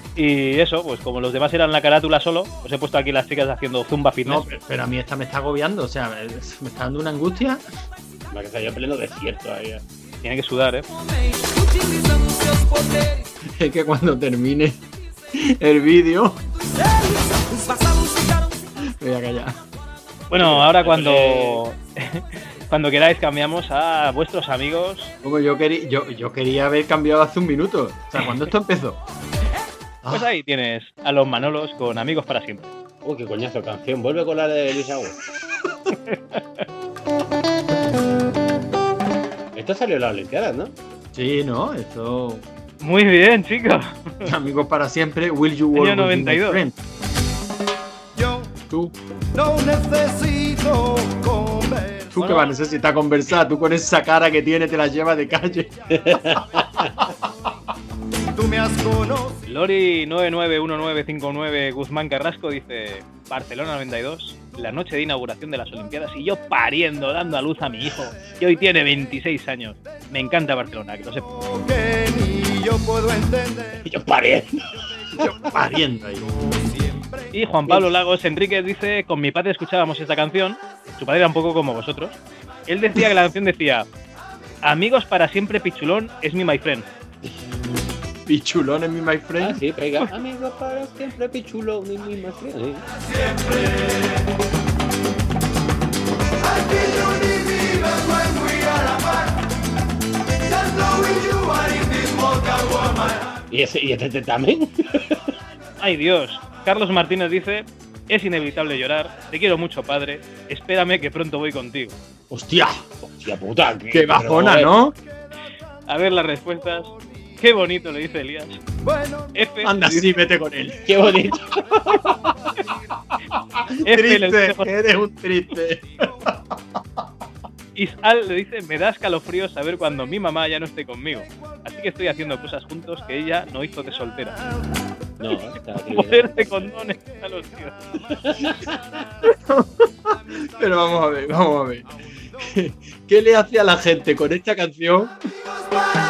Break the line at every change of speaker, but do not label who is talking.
Y eso, pues como los demás eran la carátula solo, os he puesto aquí las chicas haciendo zumba fitness.
No, pero, pero a mí esta me está agobiando, o sea, me, me está dando una angustia.
La que se yo pleno desierto ahí. eh.
Tiene que sudar, ¿eh?
Es que cuando termine el vídeo. Me voy a callar.
Bueno, ahora cuando, cuando queráis cambiamos a vuestros amigos.
Como yo, quería yo, yo quería haber cambiado hace un minuto. O sea, cuando esto empezó.
Pues ahí tienes a los Manolos con Amigos para siempre.
Uy, qué coñazo canción. Vuelve con la de Luis Agua. Esto salió en las Olimpiadas, ¿no?
Sí, no, esto.
Muy bien, chicos.
Amigos para siempre, Will You Work
Año 92.
Yo. Tú,
No necesito comer.
tú que vas a necesitar conversar, tú con esa cara que tiene te la llevas de calle.
Tú me has conocido.
Lori991959 Guzmán Carrasco dice Barcelona 92, la noche de inauguración de las Olimpiadas y yo pariendo, dando a luz a mi hijo, que hoy tiene 26 años. Me encanta Barcelona, que lo sepa.
que ni yo puedo entender.
Yo paré.
Yo pariendo ahí.
Y Juan Pablo Lagos Enríquez dice, con mi padre escuchábamos esta canción, su padre era un poco como vosotros, él decía que la canción decía, amigos para siempre Pichulón es mi my friend.
Pichulón en mi my
Ah,
friend.
sí, pega. Amigo para siempre, pichulo, mi ¿eh? misma friend. ¿Y, ese, y este también.
Ay Dios, Carlos Martínez dice, es inevitable llorar, te quiero mucho padre, espérame que pronto voy contigo.
¡Hostia!
Hostia puta.
¡Qué bajona,
pero,
¿no?
A ver las respuestas. Qué bonito, le dice Elías.
Bueno,
F,
Anda,
le
sí,
dice-
vete con él.
Qué bonito.
F le dice
Triste,
José-
eres un triste.
Isal le dice, me da escalofrío saber cuando mi mamá ya no esté conmigo. Así que estoy haciendo cosas juntos que ella no hizo de soltera.
No, está
Poder de condones a los tíos.
Pero vamos a ver, vamos a ver. ¿Qué, qué le hace a la gente con esta canción